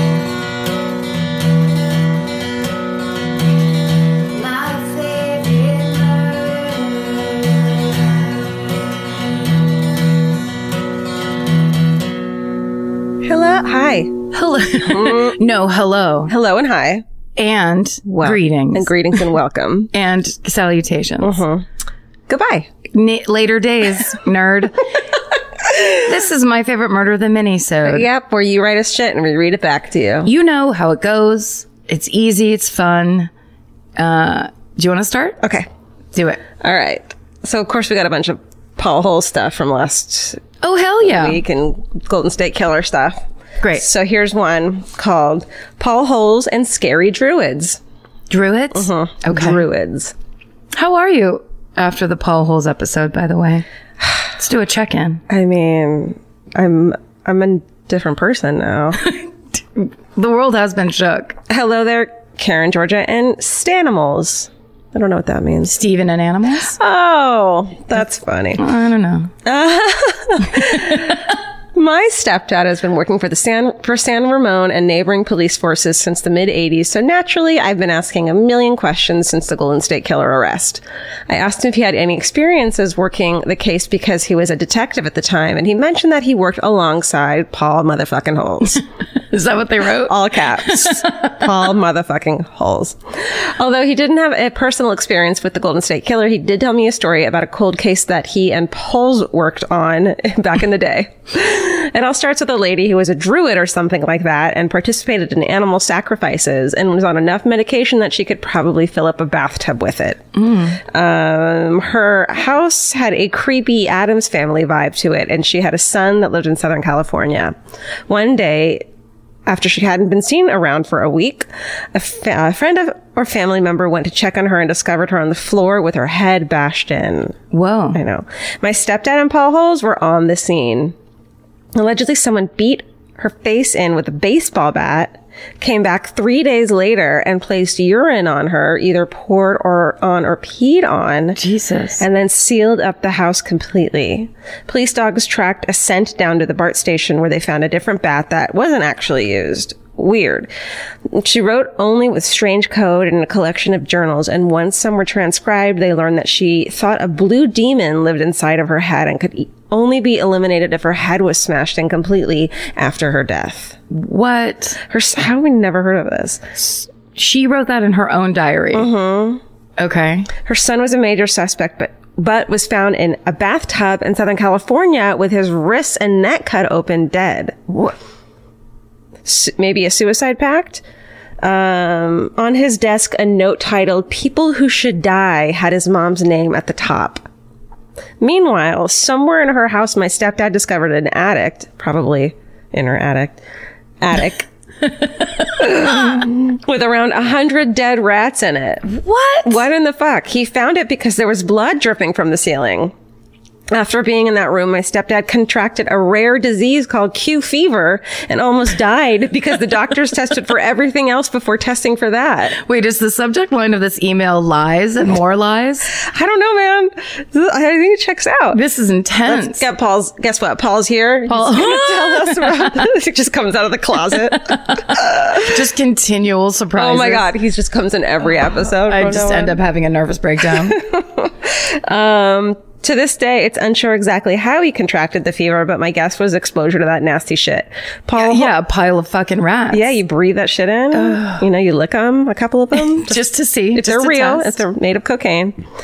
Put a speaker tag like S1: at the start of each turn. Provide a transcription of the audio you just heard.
S1: Hello. Hi.
S2: Hello. no, hello.
S1: Hello and hi.
S2: And
S1: Well,
S2: greetings.
S1: And greetings and welcome.
S2: and salutations. Mm-hmm.
S1: Goodbye.
S2: Na- later days, nerd. this is my favorite murder of the mini-sode.
S1: Yep, where you write us shit and we read it back to you.
S2: You know how it goes. It's easy. It's fun. Uh, do you want to start?
S1: Okay.
S2: Do it.
S1: All right. So, of course, we got a bunch of Paul Hole stuff from last
S2: Oh, hell yeah.
S1: week and Golden State Killer stuff.
S2: Great.
S1: So, here's one called Paul Holes and Scary Druids.
S2: Druids?
S1: Uh-huh.
S2: Okay.
S1: Druids.
S2: How are you after the Paul Holes episode, by the way? Let's do a check-in.
S1: I mean, I'm I'm a different person now.
S2: The world has been shook.
S1: Hello there, Karen, Georgia, and Stanimals. I don't know what that means.
S2: Steven and animals?
S1: Oh, that's funny.
S2: I don't know.
S1: My stepdad has been working for the San for San Ramon and neighboring police forces since the mid 80s, so naturally I've been asking a million questions since the Golden State Killer arrest. I asked him if he had any experiences working the case because he was a detective at the time, and he mentioned that he worked alongside Paul motherfucking Holes.
S2: Is that what they wrote?
S1: All caps. Paul motherfucking Holes. Although he didn't have a personal experience with the Golden State Killer, he did tell me a story about a cold case that he and Poles worked on back in the day. It all starts with a lady who was a druid or something like that and participated in animal sacrifices and was on enough medication that she could probably fill up a bathtub with it. Um, her house had a creepy Addams family vibe to it, and she had a son that lived in Southern California. One day, after she hadn't been seen around for a week, a, fa- a friend of, or family member went to check on her and discovered her on the floor with her head bashed in.
S2: Whoa.
S1: I know. My stepdad and Paul Holes were on the scene. Allegedly, someone beat her face in with a baseball bat, came back three days later and placed urine on her, either poured or on or peed on.
S2: Jesus.
S1: And then sealed up the house completely. Police dogs tracked a scent down to the BART station where they found a different bat that wasn't actually used. Weird. She wrote only with strange code in a collection of journals, and once some were transcribed, they learned that she thought a blue demon lived inside of her head and could e- only be eliminated if her head was smashed in completely after her death.
S2: what?
S1: Her, how have we never heard of this?
S2: She wrote that in her own diary. Mm-hmm. Okay.
S1: Her son was a major suspect, but but was found in a bathtub in Southern California with his wrists and neck cut open, dead.
S2: What?
S1: Maybe a suicide pact. Um, on his desk, a note titled "People Who Should Die" had his mom's name at the top. Meanwhile, somewhere in her house, my stepdad discovered an attic, probably in her attic, attic, with around a hundred dead rats in it.
S2: What?
S1: What in the fuck? He found it because there was blood dripping from the ceiling. After being in that room, my stepdad contracted a rare disease called Q fever and almost died because the doctors tested for everything else before testing for that.
S2: Wait, is the subject line of this email lies and more lies?
S1: I don't know, man. I think it checks out.
S2: This is intense.
S1: Get Paul's. Guess what? Paul's here.
S2: Paul-
S1: He's tell us about. he just comes out of the closet.
S2: Just continual surprises.
S1: Oh my god, he just comes in every episode.
S2: I just end up having a nervous breakdown.
S1: Um, to this day, it's unsure exactly how he contracted the fever, but my guess was exposure to that nasty shit. Paul,
S2: yeah, a pile of fucking rats.
S1: yeah, you breathe that shit in. You know, you lick them, a couple of them.
S2: just to see
S1: if they're real,
S2: test.
S1: if they're made of cocaine.